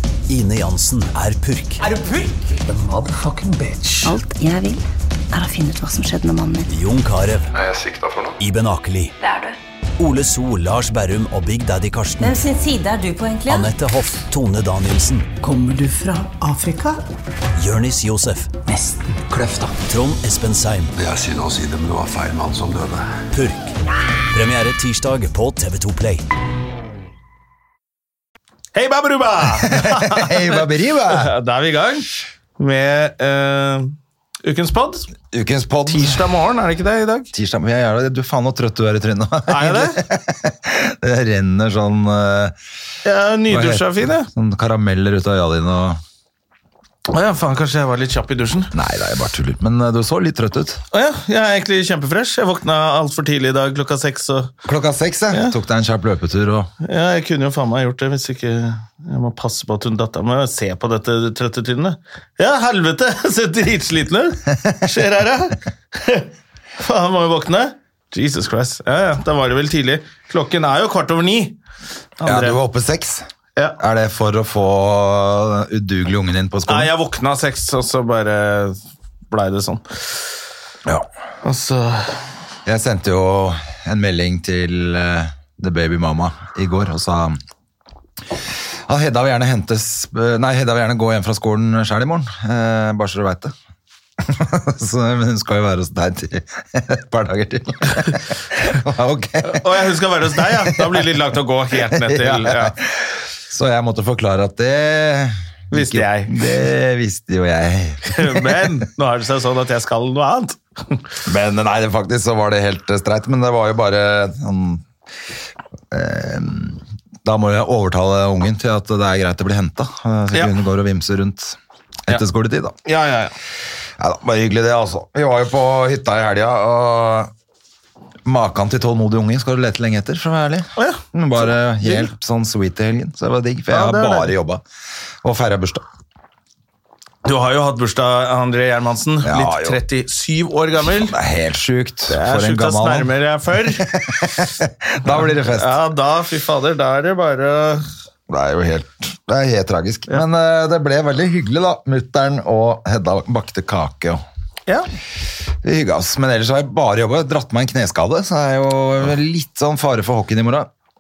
Ine Jansen er purk. Er du purk? Alt jeg vil, er å finne ut hva som skjedde med mannen min. Jon Carew, Er jeg sikta for noe? Iben Akeli, Det er du. Ole So, Lars Berrum og Big Daddy Karsten. Hvem sin side er du på, egentlig? ja? Anette Hoff, Tone Danielsen, Kommer du fra Afrika? Jørnis Josef, Nesten. Kløfta. Trond Espen Seim, Det er side om side, men det var feil mann som døde. Purk. Premiere tirsdag på TV2 Play. Hei, babaruba! Hei, Baberiba! Da er vi i gang med eh, ukens pod. Ukens podd. Tirsdag morgen, er det ikke det i dag? Tirsdag. men Jeg er det. Du faen hvor trøtt du er i trynet. Er jeg det? Det renner sånn eh, Jeg er hva nydusja heter fin, det? jeg. Sånn karameller ut av øya dine og Å ja, faen, kanskje jeg var litt kjapp i dusjen. Å Nei, det er bare tuller. Men eh, du så litt trøtt ut. ja, jeg er egentlig kjempefresh. Jeg våkna altfor tidlig i dag klokka seks, og Klokka seks jeg. tok deg en kjapp løpetur og ja, jeg kunne jo faen meg gjort det hvis ikke Jeg må passe på at hun dattera mi ser på dette trøtte trynet. Ja, helvete! jeg Ser dritsliten ut! Skjer her, ja? Faen, må jo våkne. Jesus Christ. Ja, ja, da var det vel tidlig. Klokken er jo kvart over ni. Ja, Andre- du var oppe seks. Ja. Er det for å få den udugelige ungen din på Nei, skolen? jeg våkna seks, og så bare blei det sånn. Ja. Og så Jeg sendte jo en melding til eh, The Baby Mama i går og sa at Hedda vil gjerne, hentes, eh, nei, Hedda vil gjerne gå hjem fra skolen sjøl i morgen, eh, bare så du veit det. så, men hun skal jo være hos deg til et par dager til. Ja, ok. Og jeg husker å være hos deg, ja. Da blir det litt langt å gå helt ned til ja. Så jeg måtte forklare at det Visste jeg. Det visste jo jeg. Men nå er det seg sånn at jeg skal noe annet. Men nei, det faktisk så var det helt eh, streit, men det var jo bare sånn eh, Da må jeg overtale ungen til at det er greit å bli henta. Så ikke Ja. hun går og vimser rundt etter Ja. skoletid, da. Ja, ja, ja. Ja da, bare hyggelig det, altså. Vi var jo på hytta i helga, og maken til tålmodig unge skal du lete lenge etter, for å være ærlig. Å ja. Men Bare hjelp sånn sweet i helgen, så det var digg. For jeg Ja, har det er bare det. jobba og feira bursdag. Du har jo hatt bursdag, André Gjermansen. Ja, jo. Blitt 37 år gammel. Det er helt sjukt Det er for en sjukt at gammel mann. nærmere jeg før. Da blir det fest. Ja, da, fy fader, da er det bare Det er jo helt, det er helt tragisk. Men eh, det ble veldig hyggelig, da. Mutter'n og Hedda bakte kake. og Ja. Vi hygga oss. Men ellers har jeg bare jobba. Dratt meg en kneskade, så det er jo litt sånn fare for hockeyen i morgen.